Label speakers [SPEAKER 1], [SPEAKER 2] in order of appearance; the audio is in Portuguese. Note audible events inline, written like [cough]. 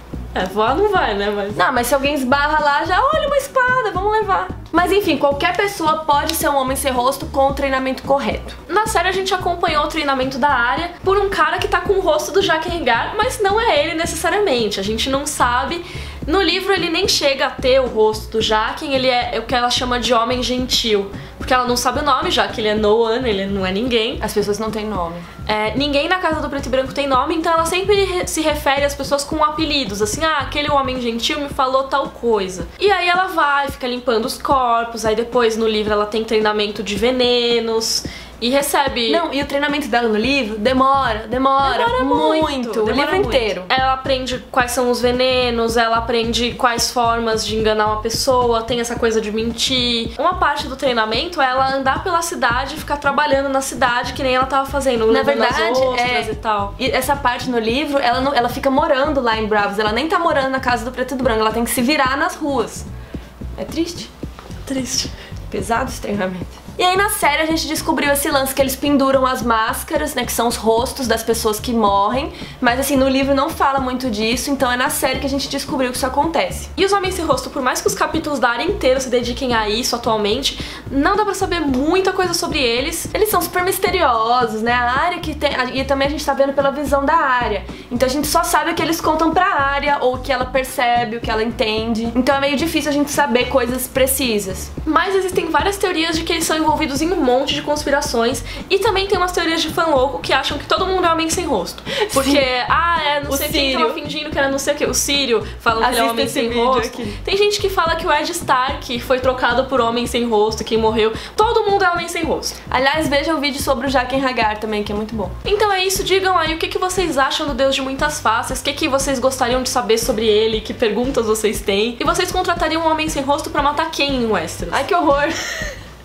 [SPEAKER 1] É, voar não vai, né? Mas.
[SPEAKER 2] Não, mas se alguém esbarra lá, já olha uma espada, vamos levar. Mas enfim, qualquer pessoa pode ser um homem sem rosto com o treinamento correto.
[SPEAKER 1] Na série a gente acompanhou o treinamento da área por um cara que tá com o rosto do Jaqen Hagar, mas não é ele necessariamente. A gente não sabe. No livro ele nem chega a ter o rosto do Jaqen, ele é o que ela chama de homem gentil. Porque ela não sabe o nome, já que ele é no one, ele não é ninguém.
[SPEAKER 2] As pessoas não têm nome.
[SPEAKER 1] É, ninguém na casa do preto e branco tem nome, então ela sempre re- se refere às pessoas com apelidos, assim, ah, aquele homem gentil me falou tal coisa. E aí ela vai, fica limpando os corpos, aí depois no livro ela tem treinamento de venenos e recebe.
[SPEAKER 2] Não, e o treinamento dela no livro demora, demora,
[SPEAKER 1] Demora muito,
[SPEAKER 2] o
[SPEAKER 1] demora
[SPEAKER 2] livro
[SPEAKER 1] muito.
[SPEAKER 2] inteiro.
[SPEAKER 1] Ela aprende quais são os venenos, ela aprende quais formas de enganar uma pessoa, tem essa coisa de mentir. Uma parte do treinamento é ela andar pela cidade e ficar trabalhando na cidade, que nem ela tava fazendo,
[SPEAKER 2] Na verdade, é-
[SPEAKER 1] e tal.
[SPEAKER 2] E essa parte no livro, ela, não, ela fica morando lá em Bravos, ela nem tá morando na casa do preto e do branco, ela tem que se virar nas ruas. É triste?
[SPEAKER 1] Triste.
[SPEAKER 2] Pesado esse treinamento. E aí na série a gente descobriu esse lance que eles penduram as máscaras, né, que são os rostos das pessoas que morrem, mas assim, no livro não fala muito disso, então é na série que a gente descobriu que isso acontece.
[SPEAKER 1] E os Homens Sem Rosto, por mais que os capítulos da área inteira se dediquem a isso atualmente, não dá pra saber muita coisa sobre eles.
[SPEAKER 2] Eles são super misteriosos, né? A área que tem. E também a gente tá vendo pela visão da área. Então a gente só sabe o que eles contam pra área, ou o que ela percebe, o que ela entende. Então é meio difícil a gente saber coisas precisas.
[SPEAKER 1] Mas existem várias teorias de que eles são envolvidos em um monte de conspirações. E também tem umas teorias de fã louco que acham que todo mundo é homem sem rosto. Porque, ah, é não
[SPEAKER 2] O
[SPEAKER 1] sei quem
[SPEAKER 2] Sírio.
[SPEAKER 1] tava fingindo que era não sei o que. O Sírio falando que ele é
[SPEAKER 2] Assista
[SPEAKER 1] homem
[SPEAKER 2] esse
[SPEAKER 1] sem
[SPEAKER 2] vídeo
[SPEAKER 1] rosto.
[SPEAKER 2] aqui.
[SPEAKER 1] Tem gente que fala que o Ed Stark foi trocado por homem sem rosto, que morreu. Todo mundo é homem sem rosto.
[SPEAKER 2] Aliás, veja o vídeo sobre o Jaquen Hagar também, que é muito bom.
[SPEAKER 1] Então é isso, digam aí o que, que vocês acham do Deus de muitas faces, o que, que vocês gostariam de saber sobre ele, que perguntas vocês têm. E vocês contratariam um homem sem rosto pra matar quem em Westeros?
[SPEAKER 2] Ai, que horror! [laughs]